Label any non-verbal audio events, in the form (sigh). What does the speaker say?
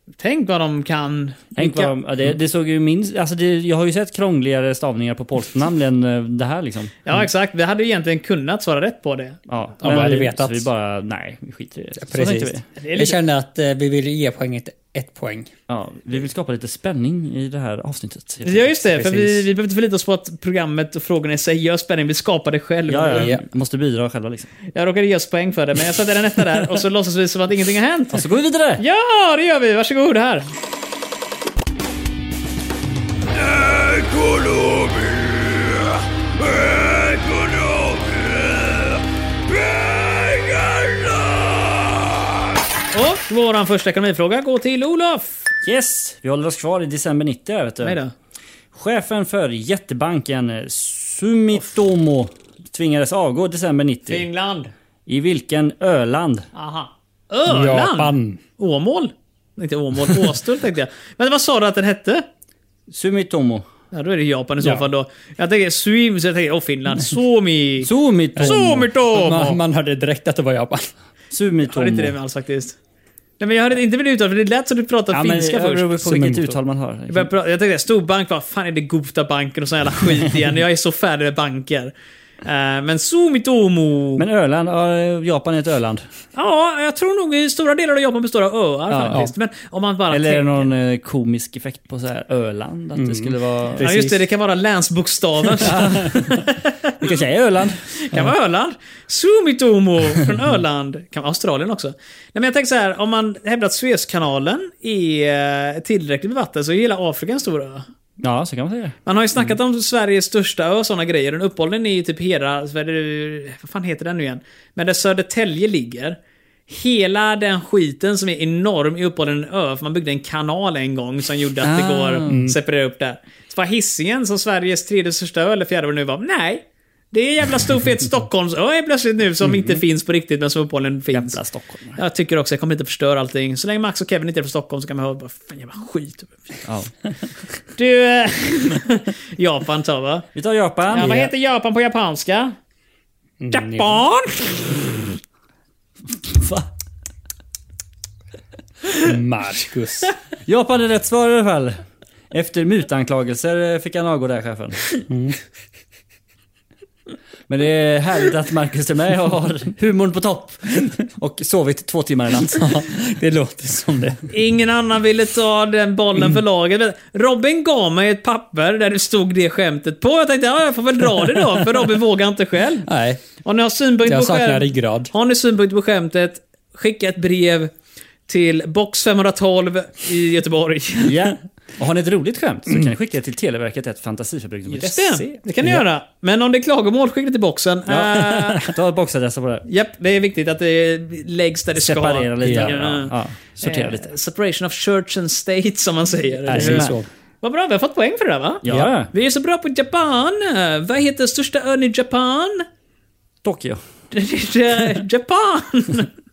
Tänk vad de kan. Tänk vad de, ja, Mm. det, det såg ju minst... Alltså det, jag har ju sett krångligare stavningar på polskt namn än eh, det här liksom. Ja, exakt. Vi hade ju egentligen kunnat svara rätt på det. Ja, Om vi hade vi- vetat. så Vi bara, nej, vi skiter i det. Så tänkte Precis. vi. Det är lite- Jag känner att eh, vi vill ge poänget ett poäng. Ja, vi vill skapa lite spänning i det här avsnittet. Ja, just det. För vi, Precis. vi behöver inte förlita oss på att programmet och frågorna i sig gör spänning. Vi skapar det själv. Ja, ja, Ja. Måste bidra själva liksom. Jag råkade ge oss poäng för det, men jag satte den etta där och så låtsas vi som att ingenting har hänt. Och så går vi vidare! Ja, det gör vi. Varsågod här. Ekonomi! Ekonomi! Pengarna! Och våran första ekonomifråga går till Olof. Yes! Vi håller oss kvar i december 90 här, vet Nej du. då. Chefen för jättebanken eh, Sumitomo tvingades avgå i december 90. Finland. I vilken Öland? Aha. Öland? Japan. Åmål? Inte Åmål, Åstol tänkte jag. Men vad sa du att den hette? Sumitomo. Ja, då är det Japan i så Ja. fall då. Jag tänker Swim, så jag tänker åh Finland. Suomi. Sumitomo. Man, Suomitomo. man hörde direkt att det var Japan. Jag Sumitomo. hörde inte det med alls faktiskt. Nej, men jag hörde inte med det uttalet, för det lät som du pratade Ja, men finska det först. beror på vilket Sumitomo. uttal man liksom. har. Jag, började prata, jag tänkte storbank, vad fan är det Gota-banken och sån jävla (laughs) skit igen. Jag är så färdig med banker. Eh, men Sumitomo. Men Öland, ja, Japan är ett Öland. ja, jag tror nog i stora delar av Japan består av öar Ja, faktiskt. Men om man bara Eller är det tänker... Mm. någon eh, komisk effekt på så här Öland? Att det skulle vara... Ja, just det, det kan vara (laughs) länsbokstaven. (laughs) Vi kan säga Öland. Det kan vara Öland. Sumitomo från Öland. Det kan vara Australien också. Nej, men jag tänker så här, om man hävdar att Suezkanalen är eh, tillräckligt med vatten så är hela Afrika en stor ö. Ja, så kan man säga. Man har ju snackat Mm. om Sveriges största ö och sådana grejer. Den uppehållen är ju typ hela... Vad är det- vad fan heter den nu igen? Men där Södertälje ligger. Hela den skiten som är enorm är uppehållen en ö, för man byggde en kanal en gång som gjorde att det Ah. går att separera upp där. Så var Hisingen som Sveriges tredje största ö, eller fjärde vad det nu var, nej. Det är en jävla stor (laughs) fet Stockholmsö är plötsligt nu som inte finns på riktigt men som uppehållen finns. Mm. Jävla stockholmare. Jag tycker också, jag kommer inte förstöra allting. Så länge Max och Kevin inte är från Stockholm så kan man höra bara, fan jävla skit. Ja. Du, eh, (laughs) Japan tar va? Vi tar Japan. Ja, vad heter Japan på japanska? Mm, Japan! Va? Marcus. Japan är rätt svar i alla fall. Efter mutanklagelser eh, fick han avgå där, chefen. Mm. Men det är härligt att Marcus är med och har humorn på topp. Och sovit två timmar (laughs) i natt. det låter som det. Ingen annan ville ta den bollen för laget. Robin gav mig ett papper där det stod det skämtet på. Jag tänkte, ja, jag får väl dra det då, för Robin vågar inte själv. Nej, Om ni har synpunkter jag på saknar skämt, ryggrad. har ni synpunkter på skämtet, skicka ett brev till box 512 i Göteborg. Ja. (laughs) Mm. Och har ni ett roligt skämt så kan ni skicka det till Televerket ett fantasiförbrukning.se. Just det, det kan ni göra. Men om det är klagomål, skicka det till boxen. Eh, (laughs) Ta boxadressen på det. här. Japp, det är viktigt att det läggs där det ska. Separera lite. Ja. Ja. Ja. Sortera Eh, lite. Separation of church and state, som man säger. Nej, Eller hur? så. Vad bra, vi har fått poäng för det där, va? Ja. Vi är så bra på Japan. Vad heter största ön i Japan? (laughs) Tokyo. Japan!